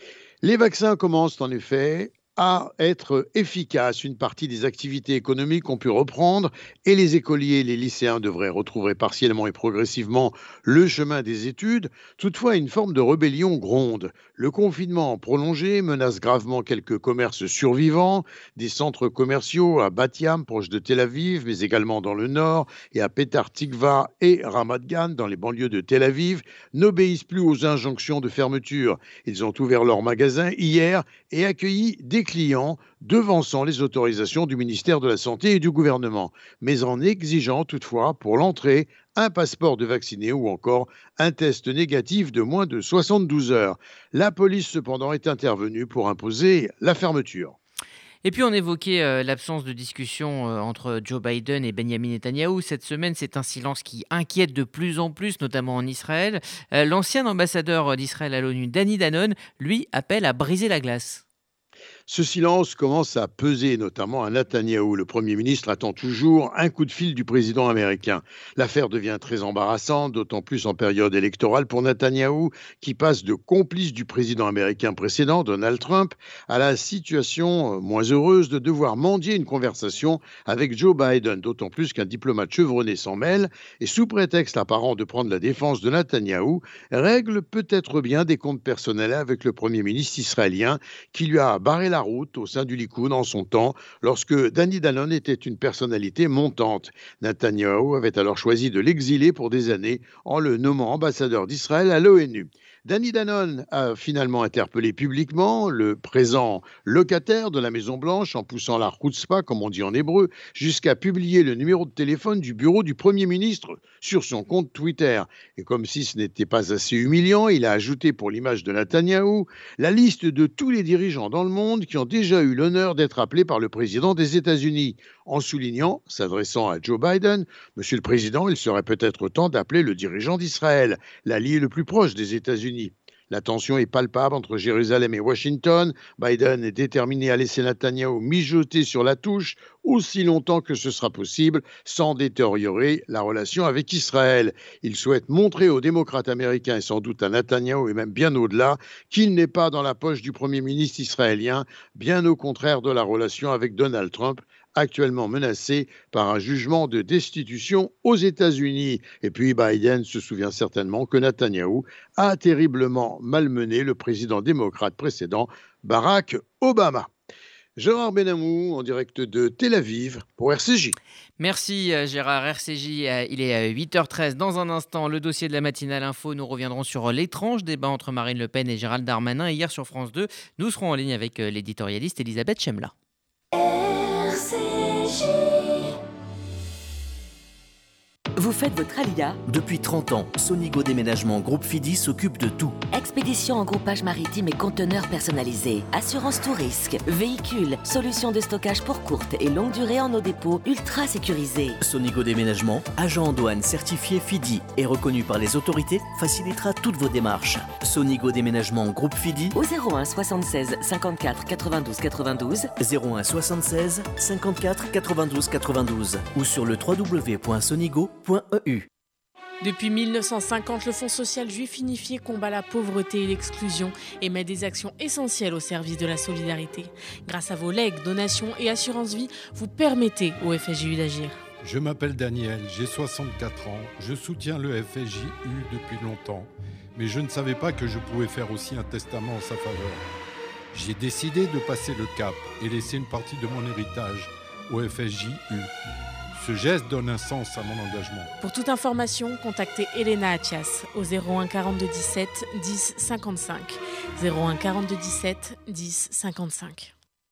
Les vaccins commencent en effet à être efficace. Une partie des activités économiques ont pu reprendre et les écoliers et les lycéens devraient retrouver partiellement et progressivement le chemin des études. Toutefois, une forme de rébellion gronde. Le confinement prolongé menace gravement quelques commerces survivants, des centres commerciaux à Batiam, proche de Tel Aviv, mais également dans le nord, et à Petar Tikva et Ramat Gan, dans les banlieues de Tel Aviv, n'obéissent plus aux injonctions de fermeture. Ils ont ouvert leurs magasins hier et accueilli des clients, devançant les autorisations du ministère de la Santé et du gouvernement, mais en exigeant toutefois pour l'entrée un passeport de vacciné ou encore un test négatif de moins de 72 heures. La police cependant est intervenue pour imposer la fermeture. Et puis on évoquait euh, l'absence de discussion euh, entre Joe Biden et Benjamin Netanyahou. Cette semaine, c'est un silence qui inquiète de plus en plus, notamment en Israël. Euh, l'ancien ambassadeur d'Israël à l'ONU, Danny Danone, lui appelle à briser la glace. Ce silence commence à peser notamment à Netanyahou. Le Premier ministre attend toujours un coup de fil du président américain. L'affaire devient très embarrassante, d'autant plus en période électorale pour Netanyahou, qui passe de complice du président américain précédent, Donald Trump, à la situation euh, moins heureuse de devoir mendier une conversation avec Joe Biden, d'autant plus qu'un diplomate chevronné s'en mêle et sous prétexte apparent de prendre la défense de Netanyahou, règle peut-être bien des comptes personnels avec le Premier ministre israélien qui lui a barré la route au sein du Likoud en son temps, lorsque Danny Danon était une personnalité montante. Netanyahu avait alors choisi de l'exiler pour des années en le nommant ambassadeur d'Israël à l'ONU. Danny Danone a finalement interpellé publiquement le présent locataire de la Maison Blanche en poussant la chutzpah, comme on dit en hébreu, jusqu'à publier le numéro de téléphone du bureau du Premier ministre sur son compte Twitter. Et comme si ce n'était pas assez humiliant, il a ajouté pour l'image de Netanyahou la liste de tous les dirigeants dans le monde qui ont déjà eu l'honneur d'être appelés par le président des États-Unis, en soulignant, s'adressant à Joe Biden, Monsieur le Président, il serait peut-être temps d'appeler le dirigeant d'Israël, l'allié le plus proche des États-Unis la tension est palpable entre Jérusalem et Washington. Biden est déterminé à laisser Netanyahu mijoter sur la touche aussi longtemps que ce sera possible sans détériorer la relation avec Israël. Il souhaite montrer aux démocrates américains et sans doute à Netanyahu et même bien au-delà qu'il n'est pas dans la poche du Premier ministre israélien, bien au contraire de la relation avec Donald Trump actuellement menacé par un jugement de destitution aux États-Unis. Et puis Biden se souvient certainement que Netanyahou a terriblement malmené le président démocrate précédent, Barack Obama. Gérard Benamou en direct de Tel Aviv pour RCJ. Merci euh, Gérard. RCJ, euh, il est 8h13. Dans un instant, le dossier de la matinale info. Nous reviendrons sur l'étrange débat entre Marine Le Pen et Gérald Darmanin. hier sur France 2, nous serons en ligne avec euh, l'éditorialiste Elisabeth Chemla. Vous faites votre alia. Depuis 30 ans, Sonigo Déménagement Groupe Fidi s'occupe de tout. Expédition en groupage maritime et conteneurs personnalisés, assurance tout risque, véhicules, solutions de stockage pour courte et longue durée en nos dépôts ultra sécurisés. Sonigo Déménagement, agent en douane certifié Fidi et reconnu par les autorités, facilitera toutes vos démarches. Sonigo Déménagement Groupe Fidi au 01 76 54 92 92 01 76 54 92 92 ou sur le www.sonigo.com E Depuis 1950, le Fonds social juif unifié combat la pauvreté et l'exclusion et met des actions essentielles au service de la solidarité. Grâce à vos legs, donations et assurances vie, vous permettez au FSJU d'agir. Je m'appelle Daniel, j'ai 64 ans, je soutiens le FSJU depuis longtemps, mais je ne savais pas que je pouvais faire aussi un testament en sa faveur. J'ai décidé de passer le cap et laisser une partie de mon héritage au FSJU. Ce geste donne un sens à mon engagement. Pour toute information, contactez Elena Atias au 01 42 17 10 55. 01 42 17 10 55.